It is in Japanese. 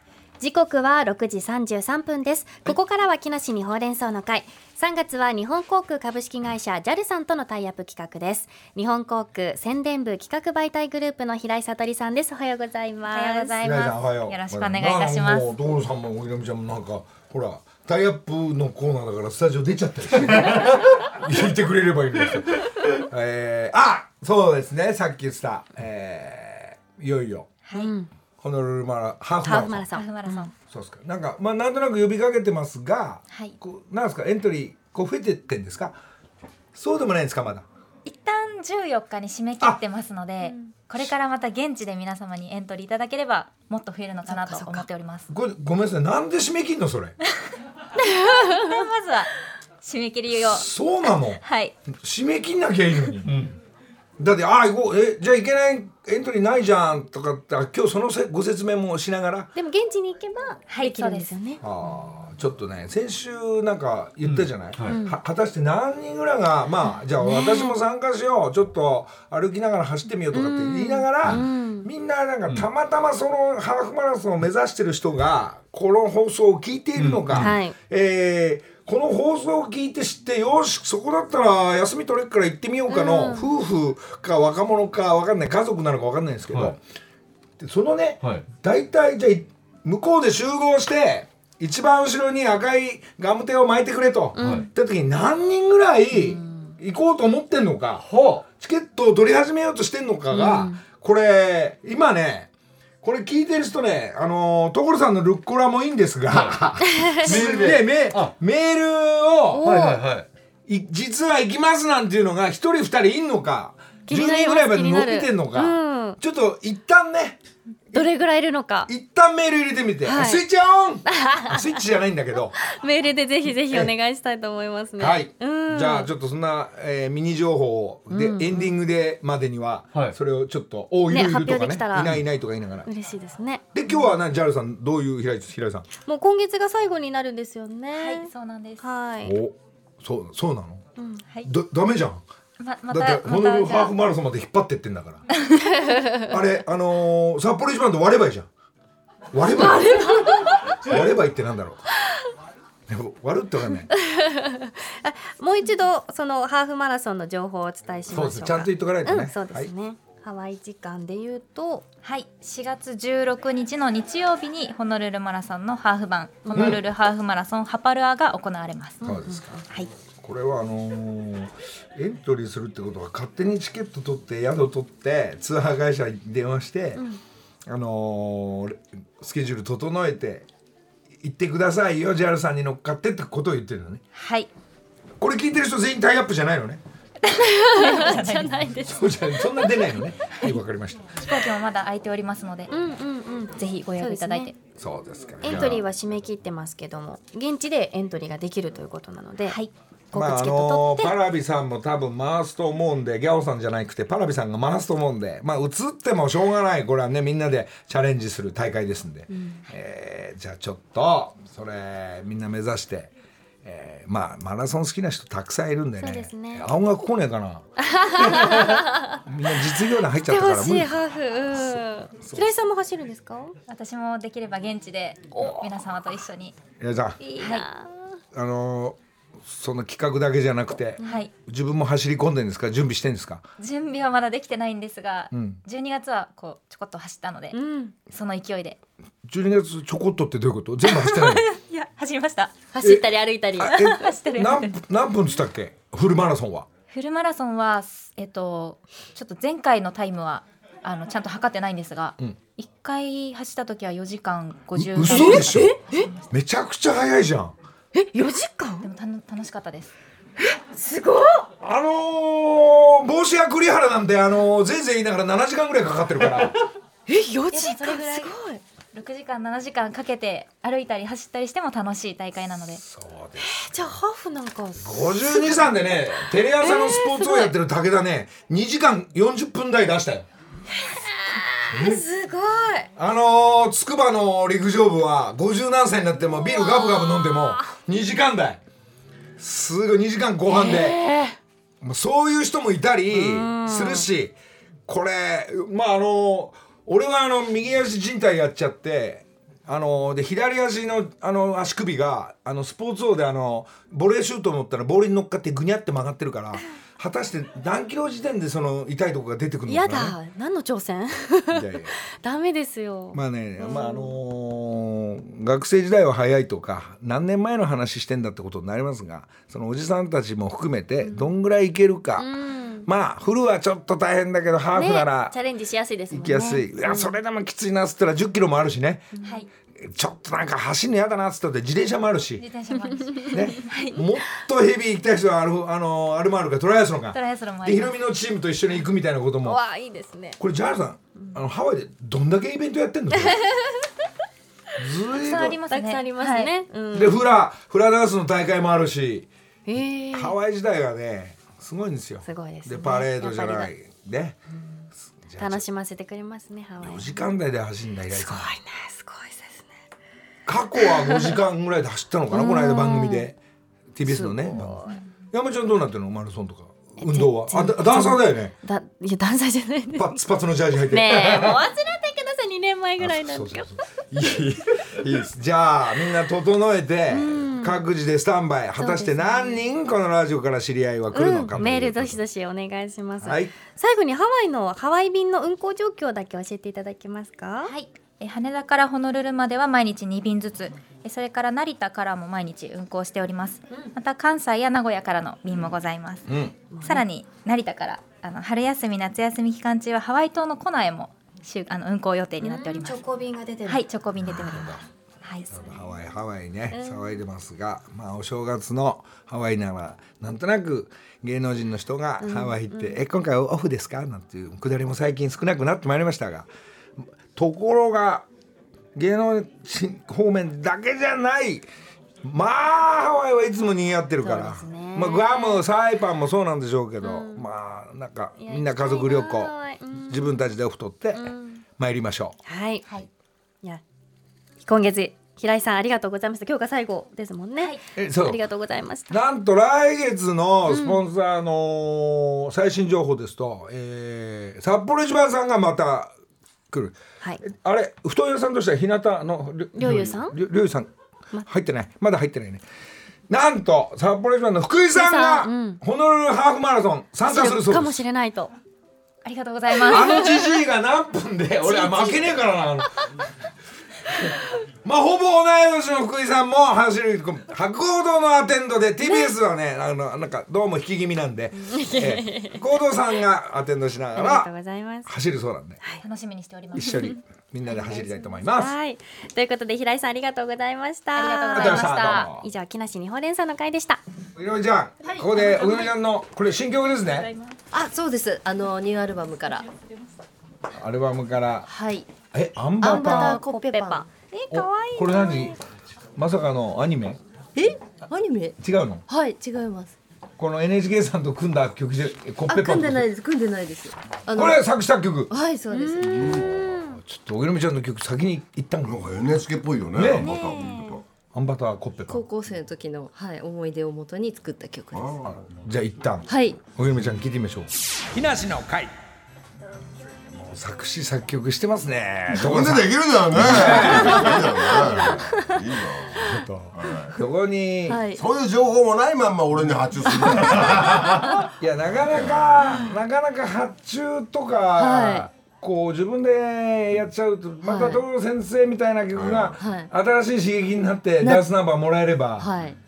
時刻は6時33分ですここからは木梨にほうれん草の会3月は日本航空株式会社 JAL さんとのタイアップ企画です日本航空宣伝部企画媒体グループの平井さとりさんですおはようございおますはようござ平い井さんおはまようす。よろしくお願いいたしまなあもすう。所さんも荻野目ちゃんもなんかほらタイアップのコーナーだからスタジオ出ちゃったりして 聞いてくれればいいんですよえー、あそうですねさっき言ってたえー、いよいよはい。ホノルルマラハーフマラソハーフンマラソハーフンマラソン。そうですかなんかまあなんとなく呼びかけてますが、はいこうなんですかエントリーこう増えてってんですかそうでもないんですかまだ一旦14日に締め切ってますので、これからまた現地で皆様にエントリーいただければもっと増えるのかなと思っております。これごめんなさいなんで締め切るのそれで まずは締め切りをそうなのはい締め切んなきゃいいのに、だってああ行こうえじゃあいけないエントリーないじゃんとかってあ今日そのせご説明もしながらでも現地に行けばはいできるんですよね、あーちょっとね先週なんか言ったじゃない、は果たして何人ぐらいがまあじゃあ私も参加しようちょっと歩きながら走ってみようとかって言いながら、みんななんかたまたまそのハーフマラソンを目指してる人がこの放送を聞いているのか、んはいえーこの放送を聞いて知ってよしそこだったら休み取れっから行ってみようかの、夫婦か若者か分かんない家族なのか分かんないんですけど、はいでそのね、はい大体じゃあい向こうで集合して一番後ろに赤いガムテを巻いてくれと、んって時に何人ぐらい行こうと思ってんのか、チケットを取り始めようとしてんのかが、これ今ねこれ聞いてる人ね、あのー所さんのルッコラもいいんですが、 メールで、メあメールを、はいはいはいい実は行きますなんていうのが一人二人いんのか気10になり人まぐすらいまで気になる伸びてんのか、うんちょっと一旦ねどれぐらいいるのか一旦メール入れてみて、はいスイッチオ ンあスイッチじゃないんだけどメールでぜひぜひお願いしたいと思いますねはい、うんじゃあちょっとそんな、えーミニ情報をで、エンディングでまでには、はいそれをちょっと「おういるいねる」とか発表ねできたらいないいない」とか言いながら。嬉しいですねで今日は何ジャルさんどういう平井平井さん、もう今月が最後になるんですよねはいそうなんですはいおそうそうなの、はいだダメじゃんままだたってホまノルルたじハゃーフマラソンまで引っ張ってってんだからあれあのー、札幌一番と割ればいいじゃん割ればいい割ればいいってなんだろうでも割るってわかんないもう一度そのハーフマラソンの情報をお伝えしましそょうでうかすちゃんと言っとかないとね、うんそうですね、ハワイ時間で言うとはい4月16日の日曜日にホノルルマラソンのハーフ版ホノルルハーフマラソンハパルアが行われます、はい、そうですかはいこれはあのーエントリーするってことは勝手にチケット取って宿取ってツアー会社に電話して、あのースケジュール整えて行ってくださいよ JAL さんに乗っかってってことを言ってるのねはいこれ聞いてる人全員タイアップじゃないのね じゃないですそうじゃないそんな出ないのねはいわかりました飛行機もまだ空いておりますので、うんうんうんぜひご予約いただいて、そうそうですかエントリーは締め切ってますけども現地でエントリーができるということなので、はい航まあ空あチケッのトー取っパて、ラビさんも多分回すと思うんでギャオさんじゃなくてパラビさんが回すと思うんでまあ映ってもしょうがないこれはねみんなでチャレンジする大会ですんで、えーじゃあちょっとそれみんな目指して、えーまあマラソン好きな人たくさんいるんでねそうですね青学来ねえか なみんな実業団入っちゃったから来てほし無い理ハーフうん平井さんも走るんですか私もできれば現地で皆様と一緒に皆さんいいなあのーその企画だけじゃなくて、はい自分も走り込んでるんですか準備してるんですか準備はまだできてないんですが、ん12月はこうちょこっと走ったので、うんその勢いで12月ちょこっとってどういうこと全部走ってないのいや走りました走ったり歩いたりあえ 走ってる何何分っつったっけフルマラソンはフルマラソンはえっとちょっと前回のタイムはあのちゃんと測ってないんですが、一1回走った時は4時間50嘘でしょめちゃくちゃ早いじゃんえ4時間でもたの楽しかったですすごいあのー、帽子や栗原なんてあのー、ぜいぜい言いながら7時間ぐらいかかってるから え4時いやそれ間ぐらいすごい6時間7時間かけて歩いたり走ったりしても楽しい大会なのでそうですじゃあハーフなんか52歳でねテレ朝のスポーツをやってる武田ね2時間40分台出したよすごいあのー、筑波の陸上部は50何歳になってもビールガブガブ飲んでも2時間台すごい2時間後半で、もうそういう人もいたりするしこれまああの俺はあの右足靭帯やっちゃってあので左足のあの足首があのスポーツ王であのボレーシュートを持ったらボールに乗っかってぐにゃって曲がってるから果たして何キロ時点でその痛いとこが出てくるのやかな、だ何の挑戦 いやいやダメですよ、まあね、まああのー学生時代は早いとか何年前の話してんだってことになりますがそのおじさんたちも含めてどんぐらいいけるか、まあフルはちょっと大変だけどハーフなねら、チャレンジしやすいですもん行ねきやすい,、いやそれでもきついなっつったら1 0キロもあるしね、はいちょっとなんか走るの嫌だなっつったって自転車もあるし、自ね転車もあるし もっとヘビー行きたい人はあるあのあるもあるかトライアスロンかトライアスロンもあでりヒまロすミのチームと一緒に行くみたいなこともわあいいですねこれジャールさん、あのハワイでどんだけイベントやってんの？これずたくいさんありぶますたねくさんありますね、うんん。でフラフラダンスの大会もあるし、えーハワイ時代がねすごいんですよ。すごいですねでパレードじゃないね。じ楽しませてくれますねハワイ4時間台で走んだ平井さんねすごいですね過去は5時間ぐらいで走ったのかなこの間番組で TBS のね番組山ちゃんどうなってるのマラソンとか運動はあだダンサーだよねだいやダンサーじゃないですパッツパツのジャージ 履いてねえもう忘れてください2年前ぐらいなんそうですそけうどそういいいいですじゃあみんな整えて各自でスタンバイ果たして何人このラジオから知り合いは来るのかうん、メールどしどしお願いします、はい最後にハワイのハワイ便の運行状況だけ教えていただけますかはい、えー羽田からホノルルまでは毎日2便ずつえーそれから成田からも毎日運行しております、また関西や名古屋からの便もございます、うんさらに成田からあの春休み夏休み期間中はハワイ島のコナへも週あの運行予定になっております、コ便が出てはい直行便出ておりますはいハワイハワイね騒いでますが、まあお正月のハワイならなんとなく芸能人の人がハワイ行って「え今回オフですか?」なんていうくだりも最近少なくなってまいりましたがところが芸能人方面だけじゃないまあハワイはいつもにぎわってるから、そうですねまあ、グアムサイパンもそうなんでしょうけど、まあなんかみんな家族旅いや行きたいなハワ行イうん自分たちでオフ取って参りましょう。はい、い、や今月平井さんありがとうございました今日が最後ですもんね、えそうありがとうございましたなんと来月のスポンサーの最新情報ですと、えー札幌一番さんがまた来る。はいえあれ布団屋さんとしては日向のりょりょうゆさんりょりょうゆさん入ってないまだ入ってないね。なんと札幌一番の福井さんが福井さんうんホノルルハーフマラソン参加するそうかでもす。しれないとありがとうございますあのじじいが何分で俺は負けねえからなあの。まあほぼ同い年の福井さんも走る博報堂のアテンドで TBS はねあのなんかどうも引き気味なんで報堂さんがアテンドしなあがりがとうらございます走るそうなんで楽しみにしております一緒にみんなで走りたいと思います。はいということで平井さんありがとうございましたありがとうございまあすりがとうございましたどうも以上木梨にほうれん草の会でしたいろいろちゃん、ここで、おぐみちゃんの、これ新曲ですね。あそうですあのニューアルバムからアルバムから、はいえ、アンアバンバターター。コッペパンえ可愛いこれ何、まさかのアニメ、えアニメ違うの、はい違いますこの N. H. K. さんと組んだ曲じゃ、えコッあペパ組ン。んでないです組んでないですあのこれ作詞作曲。はいそうですちょっと荻野目ちゃんの曲先に一旦なんか NHK っぽいよねねまた本アンバターコッペパ高ン校生の時のはい思い出をもとに作った曲です当あじゃあ一旦はい荻野目ちゃん聞いてみましょう木梨の会もう作詞作曲してますねこ所れさんでできるんだよねいいな そこに、、はいいそういう情報もないまんま俺に発注 するからやなかなかなかなか発注とか、はこう自分でやっちゃうとまたはい所先生みたいな曲がはい新しい刺激になってダンスナンバーもらえれば、はい